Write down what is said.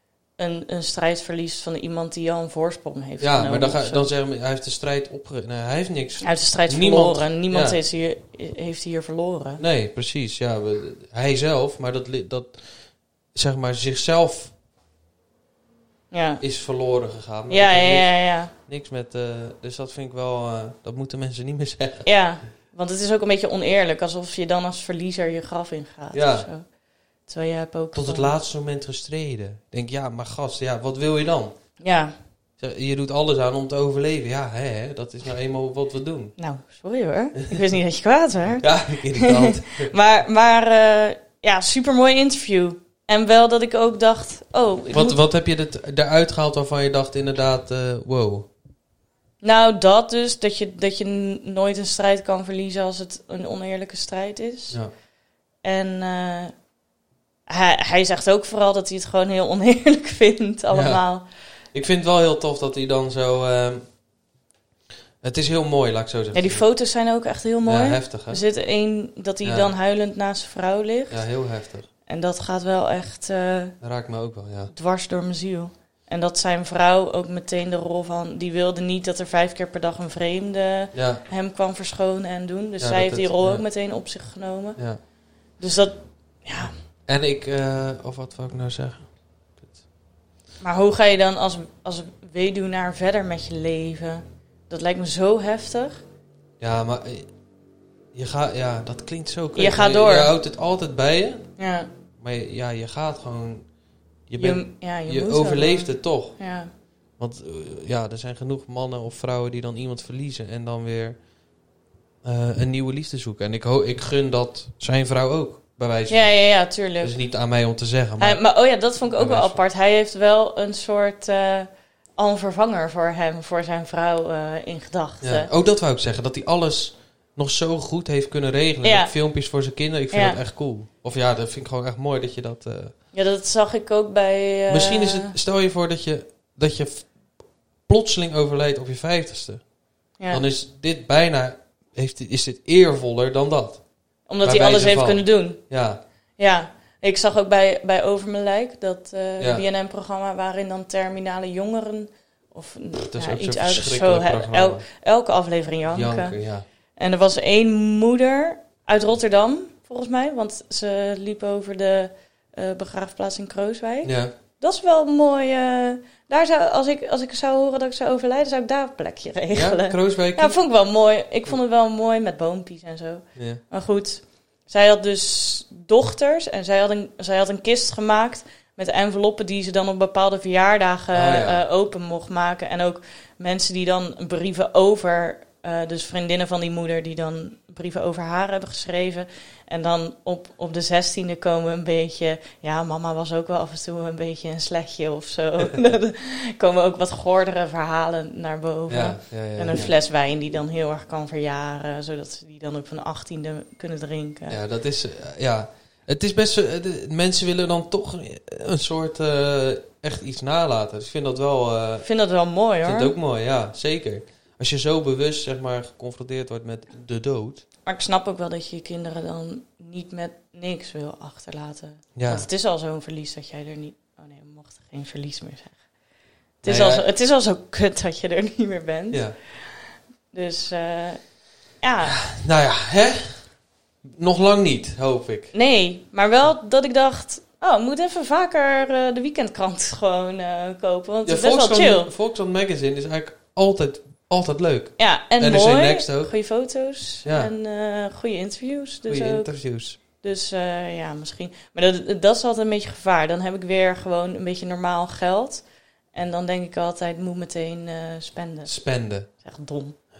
een, een strijd verliest van iemand die al een voorsprong heeft. nou Ja, genomen maar dan, of ga, zo. dan zeggen we, hij heeft de strijd opge... Nee, hij heeft niks. Hij heeft de strijd Niemand- verloren. Niemand ja. heeft, hier, heeft hier verloren. Nee, precies. Ja, we- hij zelf, maar dat, li- dat, zeg maar, zichzelf Ja, is verloren gegaan. Maar ja, dat ja, heeft ja, ja. Niks, niks met, eh, dus dat vind ik wel, eh, dat moeten mensen niet meer zeggen. Ja, want het is ook een beetje oneerlijk. Alsof je dan als verliezer je graf ingaat. Ja. of zo. Terwijl je hebt ook... tot het gewoon- laatste moment gestreden. Ik Denk, ja, maar gast, ja, wat wil je dan? Ja, Zeg, Je doet alles aan om te overleven. Ja, hè, hè, dat is nou eenmaal wat we doen. nou, sorry hoor. Ik wist niet dat je kwaad werd. Ja, irritant. Maar, maar eh, ja, supermooi interview. En wel dat ik ook dacht... Oh, ik wat, moet- wat heb je er- eruit gehaald waarvan je dacht inderdaad, eh, wow. Nou, dat dus. Dat je, dat je n- nooit een strijd kan verliezen als het een oneerlijke strijd is. Ja. En eh, hij, hij zegt ook vooral dat hij het gewoon heel oneerlijk vindt allemaal. Ik vind het wel heel tof dat hij dan zo... ehm, het is heel mooi, laat ik zo Ja, zeggen. die foto's zijn ook echt heel mooi. Dus- Ja, heftig, hè? er zit één dat hij Ja. dan huilend naast zijn vrouw ligt. Ja, heel heftig. En dat gaat wel echt eh, Dat raakt me ook wel, ja. dwars door mijn ziel. En dat zijn vrouw ook meteen de rol van... Die wilde niet dat er vijf keer per dag een vreemde Ja, hem kwam verschonen en doen. Dus Ja, zij dat heeft die het- rol ja. ook meteen op zich genomen. ja. Dus dat, ja. En ik... eh, of wat wil ik nou zeggen? Maar hoe ga je dan als, als weduwnaar verder met je leven? Dat lijkt me zo heftig. Ja, maar... eh, Je gaat... Ja, dat klinkt zo... Je gaat maar door. Je houdt het altijd bij je. Ja, Maar je- ja, je gaat gewoon. Je, je, bent, ja, je, je, moet wel. overleeft het toch. Ja. Want eh, ja, er zijn genoeg mannen of vrouwen die dan iemand verliezen en dan weer eh, een nieuwe liefde zoeken. En ik, ho- ik gun dat zijn vrouw ook, bij wijze van. ja, ja, ja, tuurlijk. Dat is niet aan mij om te zeggen. Dus- Maar Hij- maar oh ja, dat vond ik ook wel Bewijs van. apart. Hij heeft wel een soort eh, al een vervanger voor hem, voor zijn vrouw eh, in gedachten. Ja. Ook dat wou ik zeggen, dat hij alles nog zo goed heeft kunnen regelen. Ja. Met Filmpjes voor zijn kinderen, ik vind Ja. dat echt cool. Of ja, dat vind ik gewoon echt mooi dat je dat... eh, Ja, dat zag ik ook bij. eh, Misschien is het, stel je voor dat je, dat je f- plotseling overlijdt op je vijftigste. ja, Dan is dit bijna, heeft, is dit eervoller dan dat. omdat bij hij alles wijze heeft van. kunnen doen. Ja, Ja. Ik zag ook bij, bij Over Mijn Lijk dat eh Ja. BNN-programma waarin dan terminale jongeren. Of dat is ja, ook zo'n iets uit verschrikkelijk zo. hè, eh, programma. el- elke aflevering janken. Janken, ja. En er was één moeder uit Rotterdam, volgens mij. Want ze liep over de eh, begraafplaats in Krooswijk. ja. Dat is wel mooi. eh, daar zou, als, ik, als ik zou horen dat ik zou overlijden, zou ik daar een plekje regelen. Ja, Ja, Krooswijk. dat vond ik wel mooi. Ik vond het wel mooi met boompies en zo. Ja. Maar goed, zij had dus dochters en zij had een, zij had een kist gemaakt met enveloppen die ze dan op bepaalde verjaardagen Ah, ja. eh, open mocht maken. En ook mensen die dan brieven over, eh, dus vriendinnen van die moeder die dan brieven over haar hebben geschreven. En dan op, op de zestiende komen een beetje, ja mama was ook wel af en toe een beetje een slechtje of zo. Dan komen ook wat goordere verhalen naar boven. Ja, ja, ja, En een Eh, ja. fles wijn die dan heel erg kan verjaren, zodat ze die dan op hun achttiende kunnen drinken. Ja, dat is. eh, ja. Het is best. eh, de- mensen willen dan toch een soort. eh, echt iets nalaten. Dus ik vind dat wel. eh, Ik vind dat wel mooi ik hoor. vind het ook mooi, ja, zeker. Als je zo bewust, zeg maar, geconfronteerd wordt met de dood. Maar ik snap ook wel dat je je kinderen dan niet met niks wil achterlaten. Ja. Want het is al zo'n verlies dat jij er niet... Oh nee, we mochten geen verlies meer zeggen. Het is, Nou ja. al, zo, het is al zo kut dat je er niet meer bent. ja. Dus eh, ja, Nou ja, hè? Nog lang niet, hoop ik. nee. Maar wel dat ik dacht... Oh, ik moet even vaker eh, de weekendkrant gewoon eh, kopen. Want Ja, het is best wel chill. Volkskrant Magazine is eigenlijk altijd, altijd leuk. Ja, en NRC mooi. Next ook. Goede foto's Ja. en eh, goede interviews. Dus Goede ook. interviews. dus eh, ja, misschien. Maar dat, dat is altijd een beetje gevaar. Dan heb ik weer gewoon een beetje normaal geld. En dan denk ik altijd, moet meteen eh, spenden. Dat Spenden. is echt dom.